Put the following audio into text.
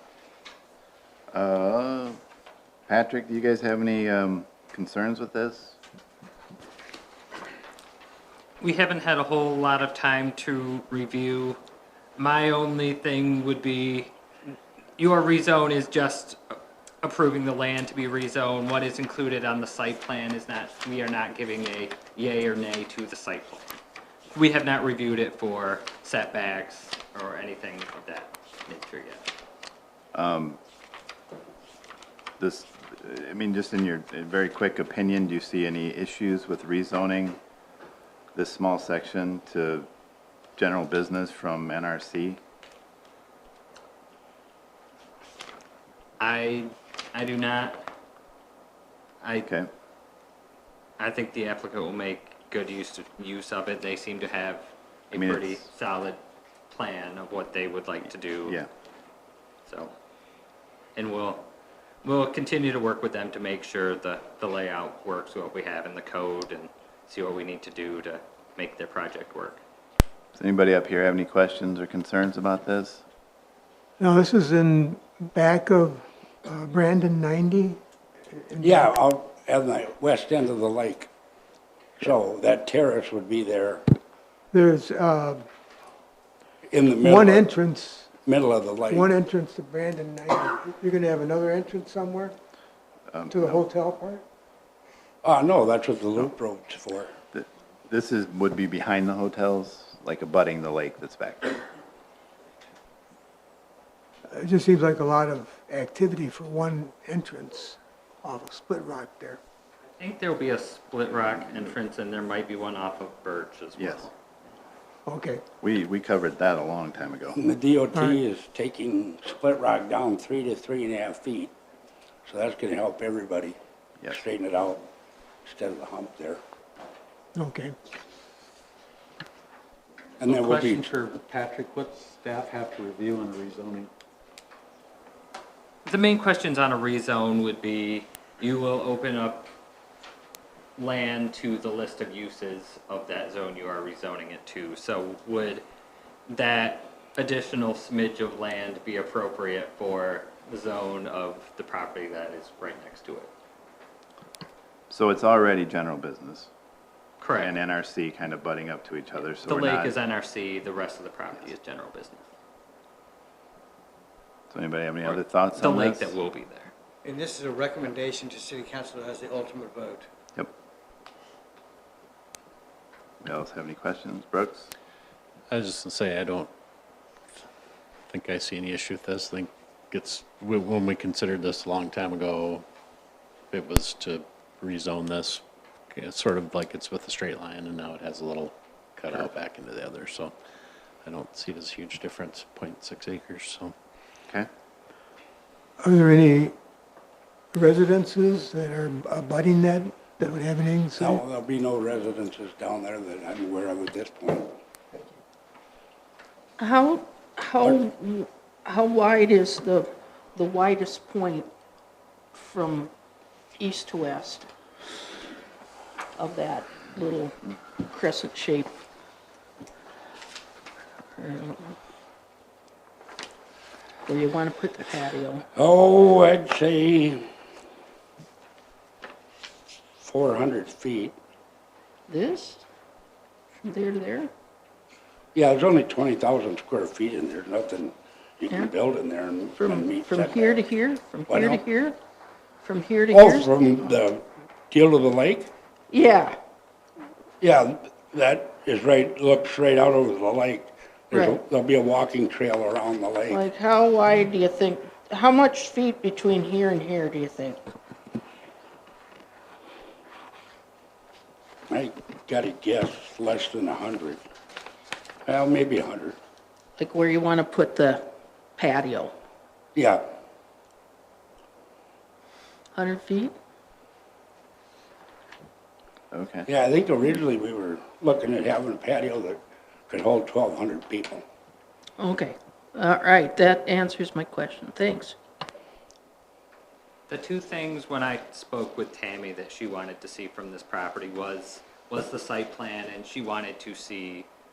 Uh, Patrick, do you guys have any um, concerns with this? We haven't had a whole lot of time to review. My only thing would be, your rezone is just approving the land to be rezoned. What is included on the site plan is not, we are not giving a yay or nay to the site plan. We have not reviewed it for setbacks or anything of that nature yet. This, I mean, just in your uh, very quick opinion, do you see any issues with rezoning this small section to general business from NRC? I, I do not, I, Okay, I think the applicant will make good use of, use of it. They seem to have I a mean, pretty it's- solid plan of what they would like to do. yeah. So, and we'll, we'll continue to work with them to make sure the, the layout works, what we have in the code and see what we need to do to make their project work. Does anybody up here have any questions or concerns about this? Now, this is in back of uh, Brandon 90? Yeah, out at the west end of the lake. So that terrace would be there There's uh, in the middle. one of- entrance, Middle of the lake. one entrance to Brandon 90. You're going to have another entrance somewhere? To the hotel part? Oh, no, that's what the loop road's for. Th- This is, would be behind the hotels, like abutting the lake that's back there. It just seems like a lot of activity for one entrance off of Split Rock there. I think there'll be a split rock entrance and there might be one off of Birch as well. Yes, Okay, we, we covered that a long time ago. And the DOT Alright. is taking Split Rock down three to three and a half feet. So that's gonna help everybody Yes. straighten it out instead of the hump there. okay. And then we'll be, Question for Patrick, what staff have to review on rezoning? The main questions on a rezone would be, you will open up land to the list of uses of that zone you are rezoning it to. So would that additional smidge of land be appropriate for the zone of the property that is right next to it? So it's already general business and Correct. NRC kind of butting up to each other, so The we're lake not. is NRC, the rest of the property is general business. Does anybody have any other thoughts The on lake this? that will be there. And this is a recommendation to city council that has the ultimate vote. Yep. Anybody else have any questions? Brooks? I was just gonna say, I don't think I see any issue with this. I think it's, wh- when we considered this a long time ago, it was to rezone this, it's sort of like it's with a straight line, and now it has a little cutout back into the other, so I don't see this huge difference, 0.6 acres, so. Okay. Are there any residences that are abutting that, that would have anything to say? no, there'll be no residences down there that I'm aware of at this point. How, how, how wide is the, the widest point from east to west of that little crescent shape? Uh, Where you want to put the patio? Oh, I'd say four hundred feet. This? From there to there? Yeah, there's only twenty thousand square feet in there, nothing you Yeah. can build in there and and From, meet from here to setbacks. here? From Why here to not? here? From here to Oh, here? from the deal of the lake? Yeah, Yeah, that is right, looks right out over the lake. There's a- Right. There'll be a walking trail around the lake. like how wide do you think, how much feet between here and here do you think? I gotta guess, less than a hundred. Well, maybe a hundred. like where you want to put the patio, Yeah, 100 feet? Okay. yeah, I think originally we were looking at having a patio that could hold twelve hundred people. Okay, all right, that answers my question, thanks. The two things when I spoke with Tammy that she wanted to see from this property was, was the site plan and she wanted to see